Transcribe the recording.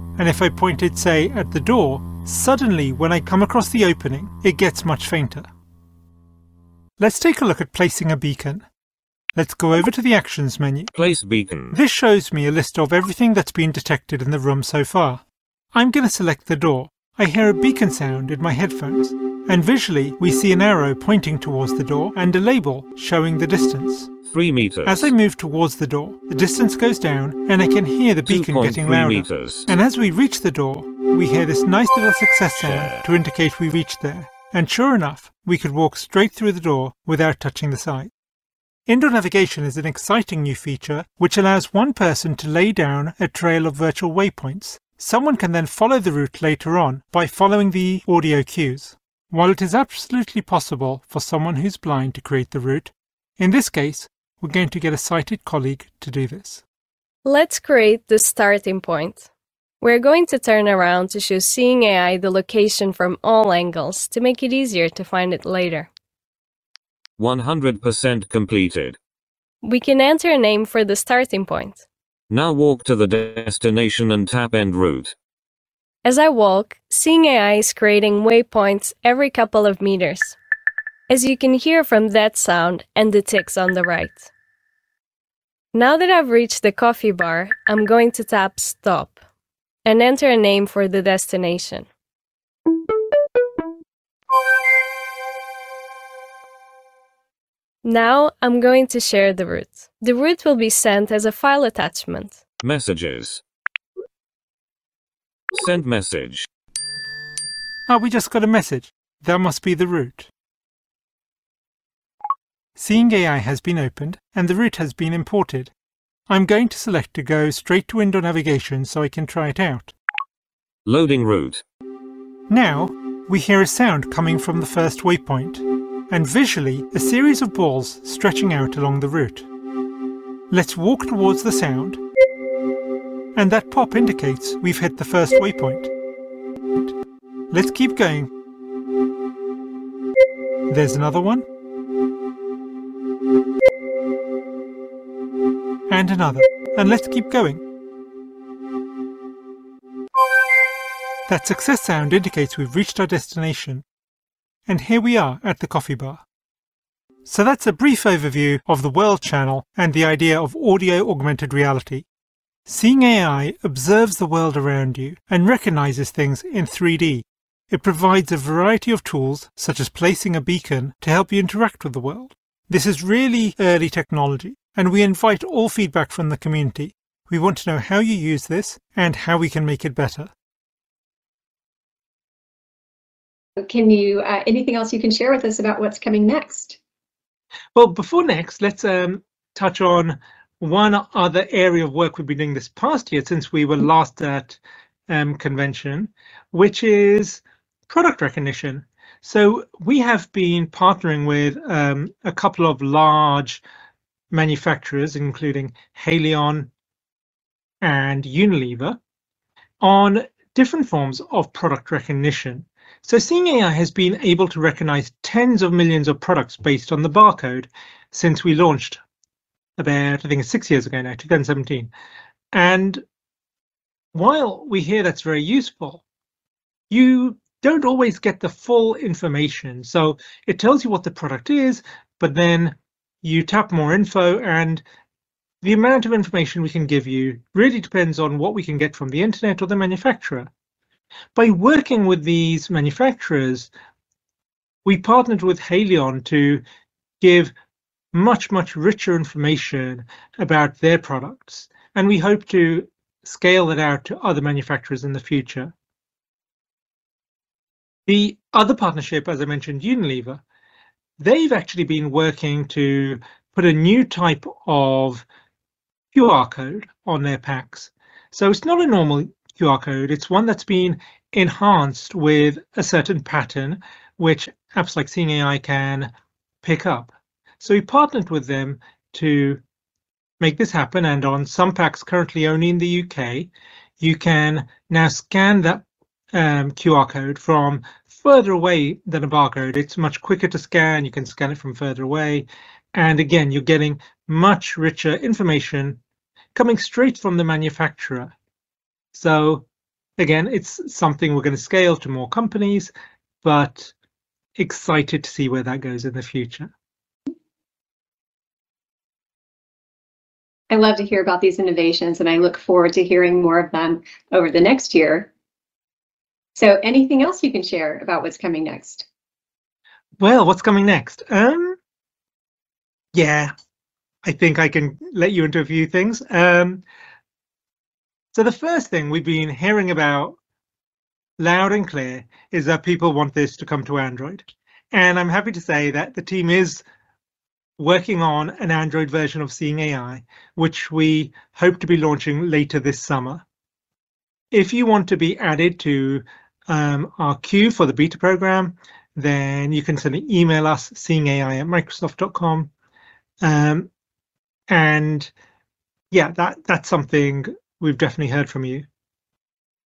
And if I point it, say, at the door, suddenly when I come across the opening, it gets much fainter. Let's take a look at placing a beacon. Let's go over to the Actions menu. Place beacon. This shows me a list of everything that's been detected in the room so far. I'm going to select the door. I hear a beacon sound in my headphones and visually we see an arrow pointing towards the door and a label showing the distance. 3 meters. As I move towards the door, the distance goes down and I can hear the beacon getting louder. Meters. And as we reach the door, we hear this nice little success sound to indicate we reached there. And sure enough, we could walk straight through the door without touching the side. Indoor navigation is an exciting new feature which allows one person to lay down a trail of virtual waypoints. Someone can then follow the route later on by following the audio cues. While it is absolutely possible for someone who's blind to create the route, in this case, we're going to get a sighted colleague to do this. Let's create the starting point. We're going to turn around to show Seeing AI the location from all angles to make it easier to find it later. 100% completed. We can enter a name for the starting point. Now walk to the destination and tap End Route. As I walk, Seeing AI is creating waypoints every couple of meters. As you can hear from that sound and the ticks on the right. Now that I've reached the coffee bar, I'm going to tap Stop and enter a name for the destination. Now I'm going to share the route. The route will be sent as a file attachment. Messages. Send message. Ah, we just got a message. That must be the route. Seeing AI has been opened and the route has been imported. I'm going to select to go straight to indoor navigation so I can try it out. Loading route. Now, we hear a sound coming from the first waypoint, and visually a series of balls stretching out along the route. Let's walk towards the sound, and that pop indicates we've hit the first waypoint. Let's keep going. There's another one. And another. And let's keep going. That success sound indicates we've reached our destination. And here we are at the coffee bar. So that's a brief overview of the World Channel and the idea of audio augmented reality. Seeing AI observes the world around you and recognizes things in 3D. It provides a variety of tools, such as placing a beacon, to help you interact with the world. This is really early technology, and we invite all feedback from the community. We want to know how you use this and how we can make it better. Can you, uh, anything else you can share with us about what's coming next? Well, before next, let's um, touch on one other area of work we've been doing this past year since we were last at um, convention, which is product recognition. So we have been partnering with um, a couple of large manufacturers, including Haleon and Unilever, on different forms of product recognition. So Seeing AI has been able to recognize tens of millions of products based on the barcode since we launched about, I think, six years ago now, 2017. And while we hear that's very useful, you don't always get the full information. So it tells you what the product is, but then you tap more info and the amount of information we can give you really depends on what we can get from the internet or the manufacturer. By working with these manufacturers, we partnered with Haleon to give much, much richer information about their products. And we hope to scale that out to other manufacturers in the future. The other partnership, as I mentioned, Unilever, they've actually been working to put a new type of QR code on their packs. So it's not a normal QR code. It's one that's been enhanced with a certain pattern, which apps like Seeing AI can pick up. So we partnered with them to make this happen. And on some packs currently only in the UK, you can now scan that um, QR code from further away than a barcode. It's much quicker to scan. You can scan it from further away. And again, you're getting much richer information coming straight from the manufacturer. So again, it's something we're going to scale to more companies, but excited to see where that goes in the future. I love to hear about these innovations and I look forward to hearing more of them over the next year. So anything else you can share about what's coming next? Well, what's coming next? Um, yeah, I think I can let you into a few things. Um, so the first thing we've been hearing about loud and clear is that people want this to come to Android. And I'm happy to say that the team is working on an Android version of Seeing AI, which we hope to be launching later this summer. If you want to be added to um, our queue for the beta program, then you can send an email us seeingai at microsoft.com. Um, and yeah, that that's something we've definitely heard from you.